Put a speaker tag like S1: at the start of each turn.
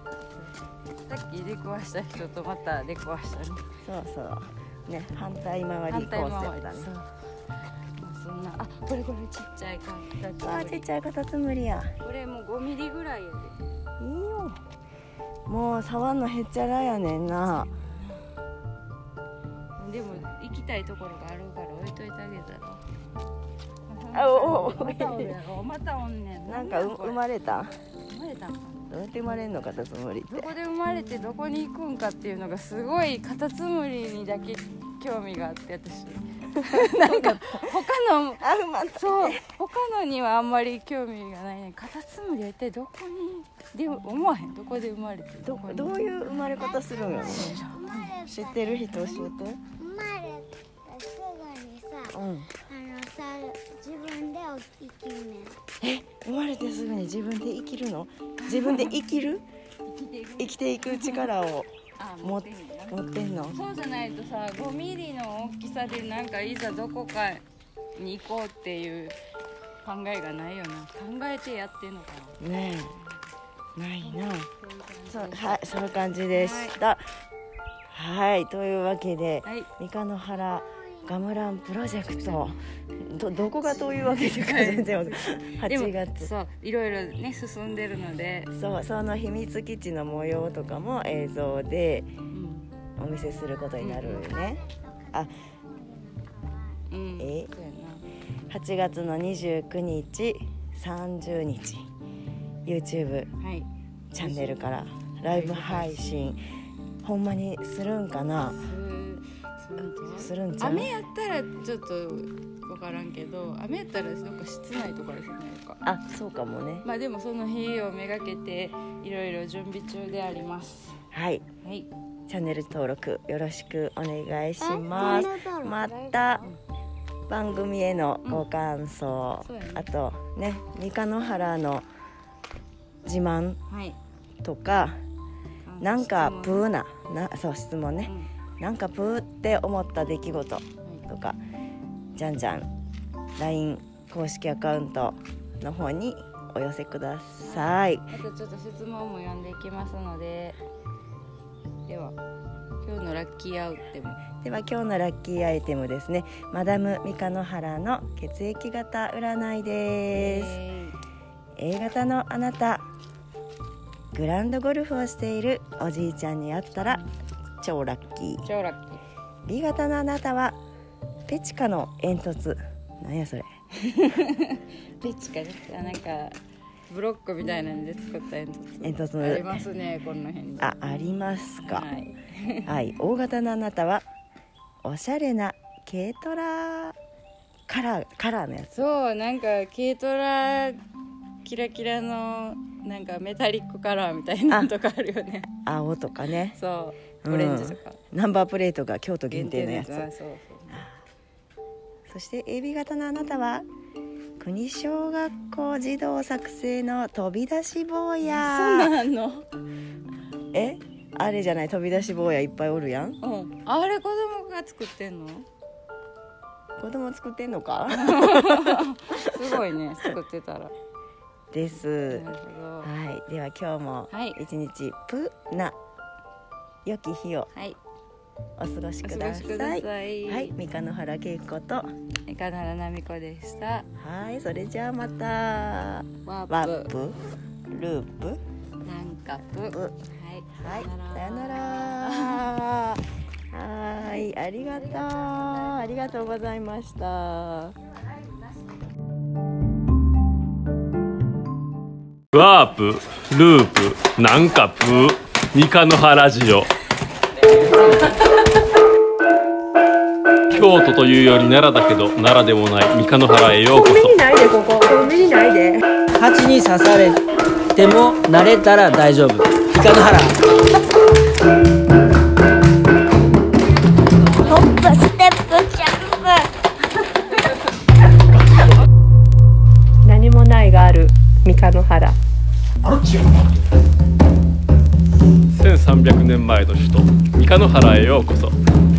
S1: さっき出くわした人とまた出くわしたね
S2: そうそうね反対回り
S1: 反
S2: コ
S1: 対
S2: ー
S1: 回
S2: ス
S1: り
S2: だね
S1: まあそんなあこれこれちっちゃいか
S2: わあちっちゃいカタツムリや
S1: これもう5ミリぐらいやで
S2: いいよもう触んのへっちゃらやねんな
S1: でも行きたいところがあるから置いといてあげたら。
S2: あおお
S1: またおるやろまたおんねん。
S2: なんかう
S1: これ
S2: 生まれた
S1: 生まれたんかな
S2: どうやって生まれんのカタツムリっ
S1: ど
S2: て
S1: こで生まれてどこに行くんかっていうのがすごいカタツムリにだけ興味があっ て私。なんか他の
S2: あ生まれた
S1: そう他のにはあんまり興味がないねん。カタツムリは一体どこにでも思わへんどこで生まれて
S2: ど
S1: こに
S2: どういう生まれ方するんやろね
S3: う生まれ
S2: 知
S3: た
S2: ってる人教えて
S3: 生まれたすぐにさ
S2: うん
S3: あのさ自分で生きる ねん
S2: 生まれてすぐに自分で生きるの自分で生きる
S1: 生きていく
S2: 生きていく力を
S1: あ
S2: 持っ
S1: んねんな
S2: 持ってんの
S1: そうじゃないとさ5ミリの大きさでなんかいざどこかに行こうっていう考えがないよな考えてやってんのかな
S2: ねえないなそうはいそういう感じでしたはいというわけで
S1: はい
S2: 三日野原ガムランプロジェクトどどこがというわけでか全然わかんない
S1: でも
S2: 8月
S1: そういろいろね進んでるので、
S2: そうその秘密基地の模様とかも映像で
S1: うん
S2: お見せすることになるよねあ
S1: うん、
S2: え
S1: そうやな
S2: 8月の29日30日 YouTube
S1: はい
S2: チャンネルからライブ配信ほんまにするんかな
S1: すなんて
S2: す
S1: いう
S2: るん
S1: の
S2: ちゃう
S1: 雨やったらちょっとわからんけど雨やったらどっか室内とかですよねとか
S2: あそうかもね
S1: まあでもその日をめがけていろいろ準備中であります
S2: はい
S1: はい
S2: チャンネル登録よろしくお願いしますまた番組へのご感想、
S1: うんそうやね
S2: あとね三日野原の自慢
S1: はい
S2: とかなんかプーななそう質問ね、なんかプーって思った出来事とかじゃんじゃん LINE 公式アカウントの方にお寄せください。
S1: あとちょっと質問も読んでいきますのででは今日のラッキーアウトも
S2: では今日のラッキーアイテムですねマダム三日野原の血液型占いです、
S1: え
S2: A 型のあなたグランドゴルフをしているおじいちゃんに会ったら超ラッキー
S1: ー超ラッキー
S2: B 型のあなたはペチカの煙突なんやそれ
S1: ペチカねあなんかブロックみたいなんで作った煙突
S2: 煙突の
S1: ありますねこの辺に
S2: あありますか
S1: は、
S2: はいい、O 型のあなたはおしゃれな軽トラカラーカラーのやつ
S1: そうなんか軽トラキラキラのなんかメタリックカラーみたいなのとかあるよね
S2: 青とかね
S1: そう
S2: うん
S1: オレンジとか、
S2: ナンバープレートが京都限定のやつ
S1: 限定そうそう
S2: そして AB 型のあなたは国小学校児童作成の飛び出し坊
S1: そんな
S2: や
S1: んあんの
S2: えあれじゃない飛び出し坊やいっぱいおるやん
S1: うんあれ子供が作ってんの
S2: 子供作ってんの か
S1: すごいね作ってたら
S2: です
S1: なるほど。
S2: はいでは今日も
S1: はい
S2: 一日プな良き日を
S1: はい。
S2: お過ごし
S1: お
S2: く
S1: 過ご
S2: だ
S1: し
S2: さ
S1: くださ
S2: い
S1: い。
S2: はい。三日野原恵子と
S1: いかならなみこでし
S2: は
S1: た。
S2: いそれじゃあまた
S1: ワ
S2: ワッ
S1: ープ。
S2: プループ
S1: なんかプ。はい。
S2: はい、さよ なら。はーい、ありがとう、ありがとうございました。
S4: ワープループなんかプー三日野原ラジオ京都というより奈良だけど奈良でもない三日野原へようこ
S5: コンビ
S4: そ
S5: ニないでここコンビニないで
S6: 蜂に刺されても慣れたら大丈夫イカの原
S3: ホップステップジャンプ
S5: 何もないがある三日の原
S4: 1300年前の首都三日野原へようこそ